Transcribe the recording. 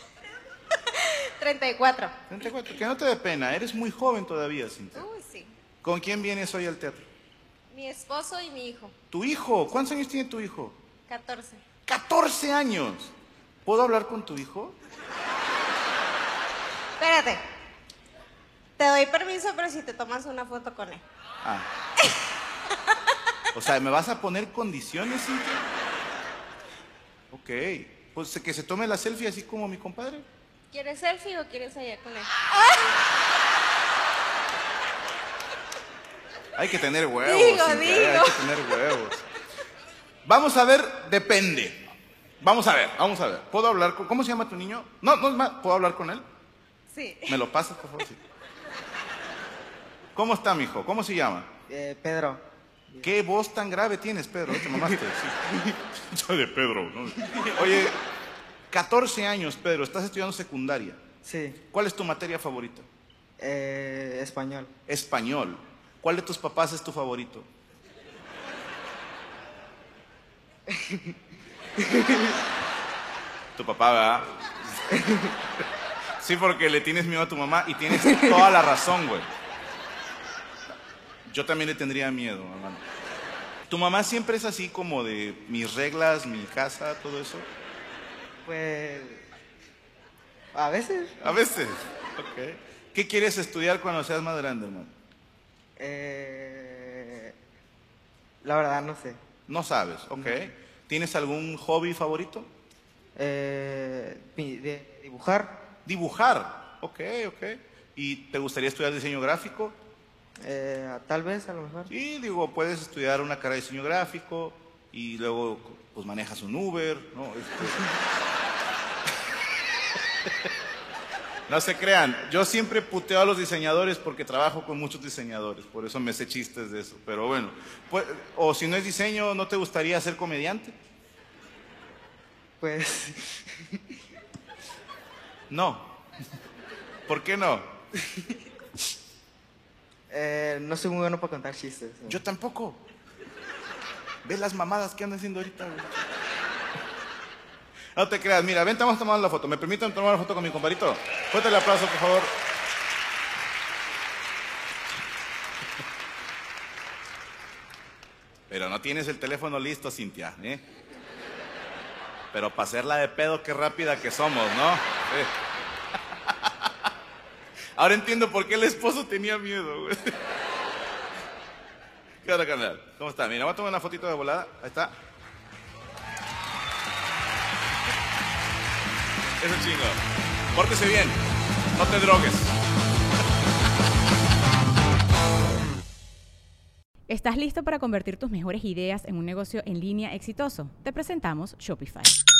34. 34. Que no te dé pena, eres muy joven todavía, Cintia. Uy, sí. ¿Con quién vienes hoy al teatro? Mi esposo y mi hijo. ¿Tu hijo? ¿Cuántos años tiene tu hijo? 14. 14 años. ¿Puedo hablar con tu hijo? Espérate. Te doy permiso, pero si te tomas una foto con él. Ah. O sea, ¿me vas a poner condiciones, Cintia? Ok. Pues que se tome la selfie así como mi compadre. ¿Quieres selfie o quieres allá con él? Hay que tener huevos. Digo, Cintia, digo. Hay que tener huevos. Vamos a ver, depende. Vamos a ver, vamos a ver. ¿Puedo hablar con... ¿Cómo se llama tu niño? No, no es más. ¿Puedo hablar con él? Sí. ¿Me lo pasas, por favor? Sí. ¿Cómo está, mijo? ¿Cómo se llama? Eh, Pedro, ¿Qué voz tan grave tienes, Pedro? Te mamaste. Sí. Soy de Pedro. ¿no? Oye, 14 años, Pedro. Estás estudiando secundaria. sí, ¿Cuál es tu materia favorita? eh, español. Español. ¿Cuál de tus papás es tu favorito? tu papá, ¿verdad? Sí, porque le tienes miedo a tu mamá y tienes toda la razón, güey. Yo también le tendría miedo, hermano. ¿Tu mamá siempre es así como de mis reglas, mi casa, todo eso? Pues, a veces, A veces. Ok. ¿Qué quieres estudiar cuando seas más grande, hermano? eh, la verdad no sé. No sabes, ok. ¿Tienes algún hobby favorito? Eh, pi- de dibujar, Dibujar. Ok, ok. ¿Y te gustaría estudiar diseño gráfico? eh, tal vez, a lo mejor. Sí, digo, puedes estudiar una carrera de diseño gráfico y luego pues manejas un Uber, ¿no? Este- no se crean, yo siempre puteo a los diseñadores porque trabajo con muchos diseñadores, por eso me sé chistes de eso, pero bueno. Pues, o si no es diseño, ¿no te gustaría ser comediante? Pues, No. ¿Por qué no? eh, no soy muy bueno para contar chistes. Yo tampoco. Ve las mamadas que andan haciendo ahorita, güey. No te creas, mira, ven, te vamos a tomar la foto. ¿Me permiten tomar la foto con mi compadrito? Fuerte el aplauso, por favor. Pero no tienes el teléfono listo, Cintia, ¿eh? Pero para hacerla de pedo, qué rápida que somos, ¿no? Sí. Ahora entiendo por qué el esposo tenía miedo, güey. ¿Qué onda, carnal? ¿Cómo está? Mira, voy a tomar una fotito de volada. Ahí está. Es un chingo. Pórtese bien. No te drogues. ¿Estás listo para convertir tus mejores ideas en un negocio en línea exitoso? Te presentamos Shopify.